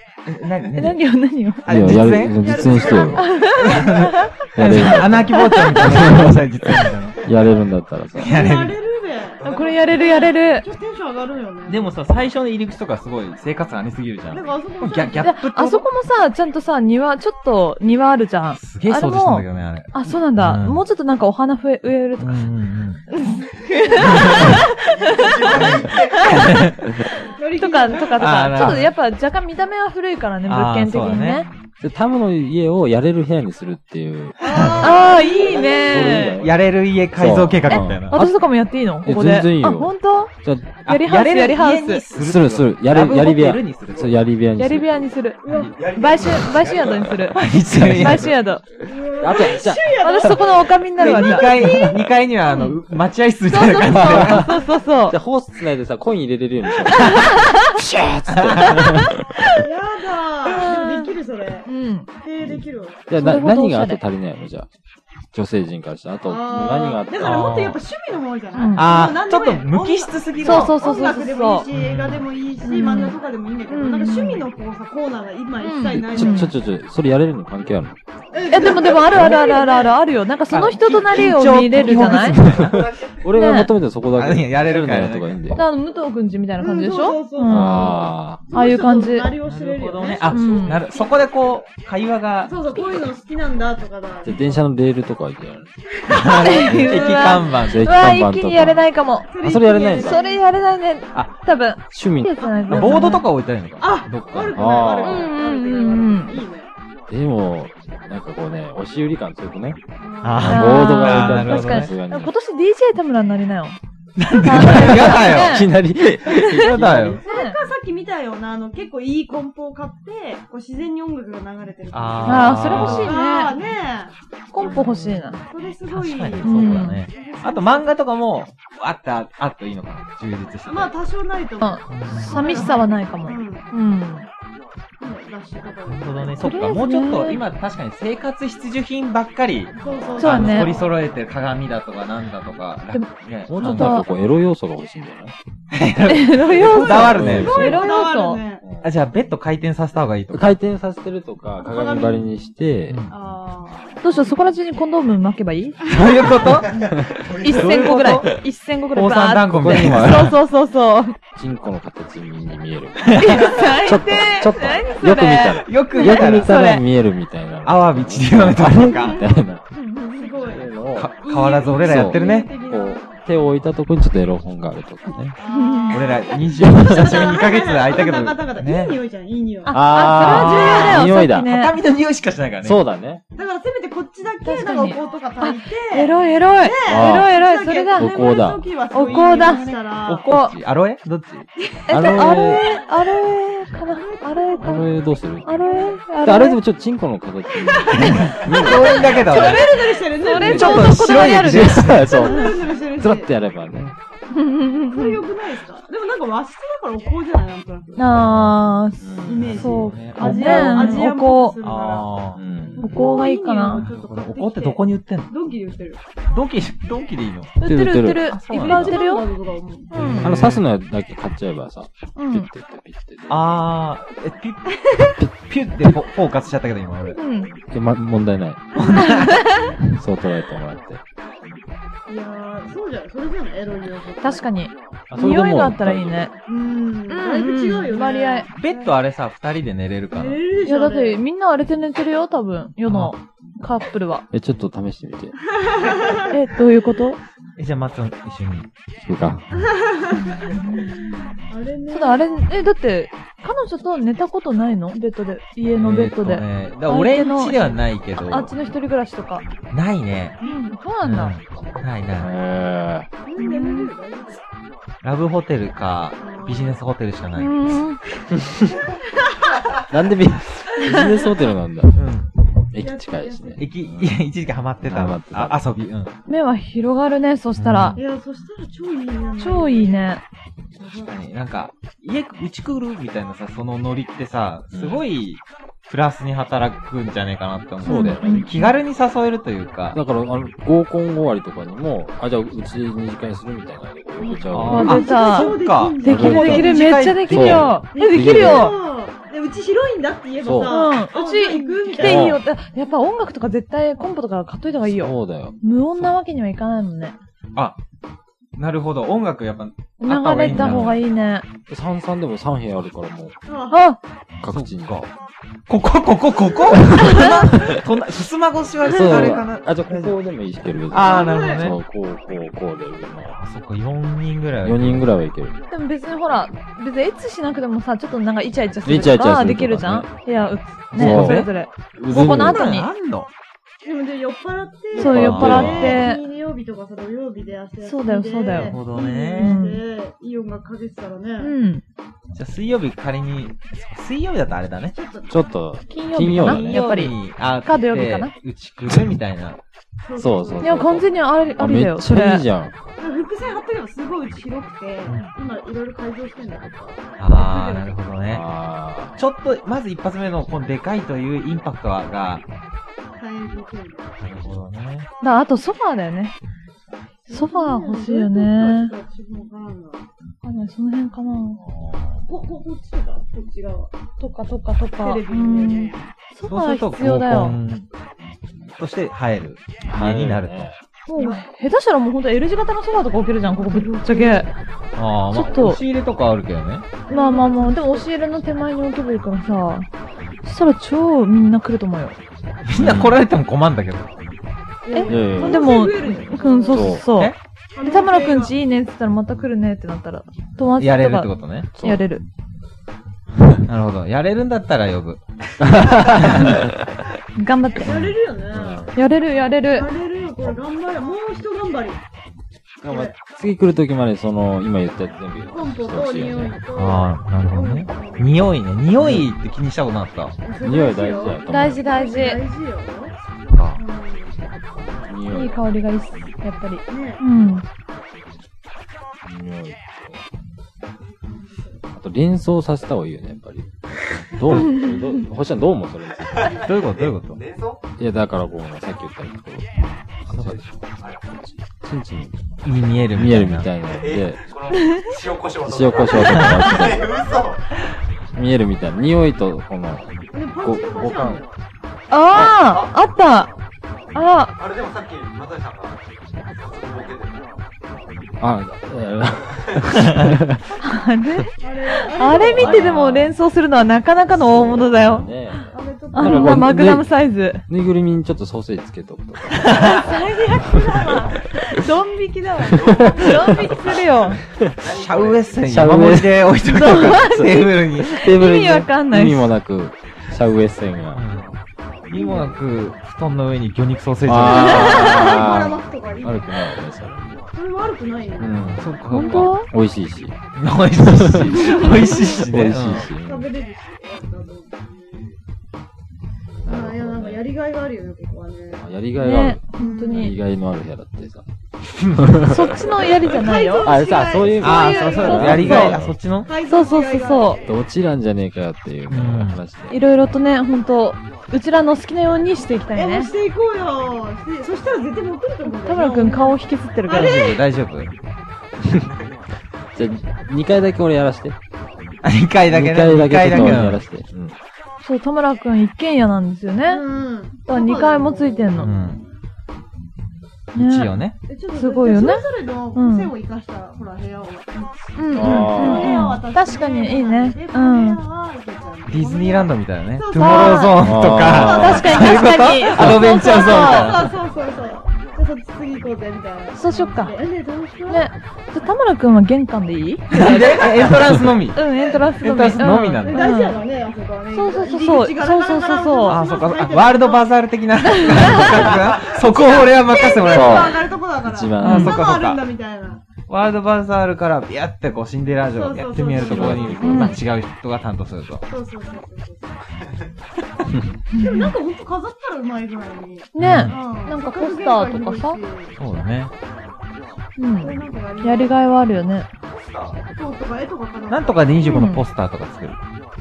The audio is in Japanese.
え何え、何何よ、何よ。あいや、や実る、演実演して よ。やれる、穴あき坊ちゃんみたいな。ごめんなさい実演みたいな。やれるんだったらさ。とややれる。れるで。あこれやれる、やれる。ちょっとテンション上がるよ ね。でもさ、最初の入り口とかすごい生活感ありすぎるじゃなんん。かあそこもギャギャでップってことあそこもさ、ちゃんとさ、庭、ちょっと庭あるじゃん。すげえ掃除したんだけどね、あれ。あ、そうなんだ。うんもうちょっとなんかお花増え植えるとうんか。うんとか、とか、とあーか。ちなるょっほとどやっぱ若干見た目は古いからね、物件的にあーそうだね。で、タムの家をやれる部屋にするっていう。ああ、いいそねうん。やれる家改造計画みたいな。私とかもやっていいのここで。え全然いいよあ、本当？じゃやりハウス、やりハウス。あ、するする。やる、やり部屋。そう、やり部屋にやすり部る。屋にする。買収、買収宿にする。一買収宿。あと、じゃあ私そこのおかみになるわ、じゃ2あ階、二階にはあの、待合室みたいな感じ そうそうそうじそゃあ、ホースつないでさ、コイン入れれるようにしよ やだー。でもできるそれ。う。うん。えー、できるわ。う。じゃあ、そなれほど何がおあしゃとれ足りないのじゃあ。女性陣からしたら。あと、何がああっーただからもっとやっぱ趣味の方じゃない、うんあもあ、うちょっ何でともいい無機質すぎる。そうそうそう音そう楽でもいいそし、う。映画でもいいし、うん漫画とかでもいいんだけど、うんなんか趣味のこうさコーナーが今一切ないのちよょ、ちょ、ちょ、ちょ、それやれるの関係あるのいや、でもでもあるあるあるあるあるあるよ。なんかその人となりを見れるじゃないだか俺が求めてるそこだあいけ。ややれるからやねのとかいいんだよ。ら武藤くんちみたいな感じでしうょんそうそうそううんあそあの人とあいう感じ隣を知れるよねあ、うんなる、そこでこう、会話が、そうそう、こういうの好きなんだとかだ。あ。じゃあ、電車のレールとかいいんじゃない駅看板じゃあ、駅看板うわ、とか。一気にやれないかあも。それやれないんだそれやれないね。あ多分。趣味いい。やつじゃないボードとか置いてないのかあどっか悪くあなーい、悪くうない。悪くんない、悪くない。いいね。でも、なんかこうね、押し売り感強くね。ボあーードが置いてある確かにさすがに今年 DJ 田村になりなよ。やだよいきなり。やだよ。ねさっき見たような、あの、結構いいコンポを買って、こう自然に音楽が流れてる。あーそれ欲しいねあーねコンポ欲しいな。それすごい。確かに、んそうだね。あと漫画とかも、あった、あっといいのかな。充実してて。まあ、多少ないと思う。うん。寂しさはないかも。うん。うん。 ラッシュとかなでるほどね。そっとりか、あえずねもうちょっと、今確かに生活必需品ばっかり、そうそうそうそだう。ねあの取り揃えて鏡だとかなんだとか、でもねもうちょっとなんかこう、エロ要素が欲しいんじゃないエロこ要だ素。わるね。そうエロ要あ素る。ね。あ、じゃあベッド回転させた方がいいとか。回転させてるとか、鏡張りにして、あーどうしよう、そこら中にコンドーム巻けばいいそういうこと ?1000 個ぐらい。1000個ぐらい。高三団子みたいここな。そうそうそうそう。チンコの形に見える。最ちょっと低、ちょっと、何よそくれ見たら。よくよ見くた見ら、たそられ見えるみたいな。アワビちりばめとかみ、たいな。すごい。こか変わらず俺らやってるね。う、手を置いたとこにちょっとエロ本があるとかね。俺ら20、久しぶりに2ヶ月空いたけあなたど、方いいね。匂いじゃん、いい匂い。だかあ、あーそれは重要だ匂よ。さっきね畳の匂いしかしないからね。。そううだね。らせめてこっちだけ、確かなんにかお香とか焚いて。エロいエロい。エロいエロい。それだ。お香だお香だおだこっちアロエどっちえアっロエと、アロエ、アロエかなアロエあかなれどうするアロエアでロエあれでもちょっとチンコの形に。 公園だけど。それちちょょっうとどこだわりあるね。そう。ずずらってやればね。それ良くないですかでもなんか和室だからお香じゃないなんとなく。 あイメージー、そう。アジうア、んアジアっぽくするから。あうあ。ん。お香がいいかなちょと買きおこってどこに売ってんのドンキで売ってる。ドンキ、ドンキでいいの売ってる売売っっててる。るいっそうなんだぱい売ってるよ。ううんん。あの、刺すのだけ買っちゃえばさ、うピュッん。てやってピュッてやって。あー、え、ピュッ、ピュッてフォフォーカスしちゃったけど、今俺。うん。でま、問題 ない。そう捉えてもらって。いやー、そうじゃん。それじゃん、エロいよ。確かに。に。あ匂いがあったらいい。ね。うん。うんだいぶ違うよね。割合。ベッドあれさ、二人で寝れるか寝なれるでいしや、ょ。だってあれみんなあれで寝てるよ、多分。世のカップルは。それでもえ、ちょっと試してみて。 え、どういうことえ、じゃあ、松尾一緒に。いいか。あれね。ただあれ、え、だって、彼女と寝たことないのベッドで。家のベッドで。えーとねだから俺んちではないけど。あっちの一人暮らしとか。ないね。うん、そうなんだ。うんないない。へうん。ラブホテルか、ビジネスホテルしかない。うん。うん。ーなんでビビジネスホテルなんだ。駅近いしね。駅、いや一時期ハマってたハマってたあ遊び。うん。目は広がるね、そしたらい。や、そしたら超いいな。超いいね。確かになんか、家、うち来るみたいなさ、そのノリってさ、すごい、プラスに働くんじゃねえかなって思って。そうだよね気軽に誘えるというか。だから、あの、合コン終わりとかにも、あ、じゃあ、うち2時間にするみたいなのがよくちゃあう。出たそうか。できるできる、めっちゃできるよ。え、できるよ。そうでうち広いんだって言えそううばん。うさ、あち行くみ来たていいな。いよって。やっぱ音楽とか絶対コンポとか買っといた方がいいよ。そうだよ。無音なわけにはいかないもんね。あ、なるほど。音楽やっぱ、流あった方がいいれんだた方がいいね。三三でも3部屋あるからもう、ああ、各地に。そっかここ、ここ、こ こそんな、すすま越しはそうあれかな。あ、じゃあ、ここでもいける。あーなるほどねそう、こう、こう、こうで、まあ、そっか、4人ぐらい。 4人ぐらいはいける。でも別にほら、別にエッチしなくてもさ、ちょっとなんかイチャイチャするイチャイチャするとかねできるじゃん部屋、うつねそうそれぞれ。うここの後らいにあんのでもで酔っ払って。そう、酔っ払っ払て。金曜日とかさ、土曜日で明日そうだよそうだよなるほどいいねねいい音楽かけてたらね。うん。じゃあ、水曜日仮に、そっか水曜日だとあれだね。ちょっと、金曜日か金曜な日ねやっぱり。金曜日あ、か土曜日かな来て。うち来るみたいな。そうそういや、完全にあり、ああ、りめだっよ、そちゃいれい。じゃん。伏線貼っとけばすごいうち広くて、今いろいろ改造してんだけど。ああ、なるほどね。あちょっと、まず一発目の、このでかいというインパクトが、大変できる。なるほどね。だあとソファーだよね。ソファー欲しいよねどうやって撮ったか私もわからんなあ、ね、その辺かな。こ、こ、こっちとか、こっち側。とかとかとか。テレビうにんね。ソフそうすァると、ー合必要だコよ。ンとして入る。あ家になると。もう、下手したらもうほんと L 字型のソファーとか置けるじゃん、ここぶっちゃけ。ああ、まちょあっ、と押し入れとかあるけどね。まあまあまあ、でも押し入れの手前に置けばいいからさ。そしたら超みんな来ると思うよ。みんな来られても困んだけど。いえやいやいやでも、可能性増えるねうん、そうそうそうえ。で田村くんちいいねって言ったらまた来るねってなったら、友達とかやれるってことね。やれる。なるほど。やれるんだったら呼ぶ。頑張って。やれるよね。やれる、やれるや。れるよ、これ頑張れ。もう一頑張り。でも次来る時まで、その、今言ったやつ全部コンポしてほとしいよ匂いね。と。ああ、なるほどね。匂いね。匂いって気にしたことなかっ匂い大事だよと思う。大事大事。大事よ。た。匂いいい。香りがいいっす、やっぱり。うんねうん。匂い。あと、連想させた方がいいよね、やっぱり。どう、どう、星ちゃんどう思うそれについてどういうことどういうこと連想いや、だからこう、さっき言ったようにこう、なんか、ちんちんに見える見えるみいたいなのでえ、この塩コショウ塩コショウとかあっえ、嘘て、見えるみたいな、匂いと、この、で、パンチの場所あるよ。あああったああれでもさっき、松井さんが、早速ボケてた。あ、あれあれ、あれ見てでも連想するのはなかなかの大物だよ。ねあれちょっとあんなマグナムサイズ。 ぬいぐるみにちょっとソーセージつけとくとか。ドン引きだわ。ドン引きするよ。シャウエッセンシャウエ山盛りで置いとくとか、テーブルに。テーブルに意味わかんな意いし味もなく、シャウエッセン が。にもなく、布団の上に魚肉ソーセーあれあとかいいー。悪くないよね、それ。それ悪くないよ うね。んジ。そうか。本当美味しいし。美味しいし。美味しいしね。美味しいし。食べれるし。なるほどあねいや、なんかやりがいがあるよね、ここはね。あやりがいがある。本当やりに。がいのある部屋だってさ。そっちのやりじゃないよ。あ、さ、そういう、。ああ、そうそうそうだ。やりがい、あ、そっちのそうそうそうそう落ちらんじゃねえかよっていう話う。いで。ろいろとね、ほんと、うちらの好きなようにしていきたいえ、もうねし。ていこうよ。してそしたら絶対モテると思うんだよね。田村くん顔を引きずってるか大ら。丈夫、大丈夫。じゃあ、2回だけ俺やらして。あ、2回だけ2ね。回だけちょ二回っとだけ俺なやのらして。うんそう、田村くん一軒家なんですよね。だうん。から2階もついてんうの。ねん。一応ね。えちょっとすごいよねそれぞれの個性を生かした、ほら、部屋を。うんうんうあんうんー確かにいいね。でこうの部屋ん。は池ちゃんディズニーランドみたいなねそう。そうトゥモローゾーンとあか。確かに確かに。アドベンチャーゾーンみたいな。そうそうそうそう。ゃあそっち次行こうぜ、みたいな。そうしよっかでね、どうしよう。ね、じゃあ田村くんは玄関でいいなんでえエントランスのみ。うん、エントランスエのンみ。トランスのみなんだう大事やろね、あそこはね。そうそうそうそう入り口ガラガラガラガラあ、ガそラっか。あワールドバザール的な。 そこを俺は任せてもらえそうた。上がるとこだから。一番あそっそかそっかあるんだみたいな。ワールドバザールから、ビャってこう、シンデレラ城やって見えるところに、そうそうそうまあ違う人が担当すると。そうそうそうそう。でもなんかほんと飾ったらうまいぐらいに。ね、ななんかポスターとかさそうだね。うん。やりがいはあるよね。そうとか絵とかかな。なんとかで25のポスターとか作る。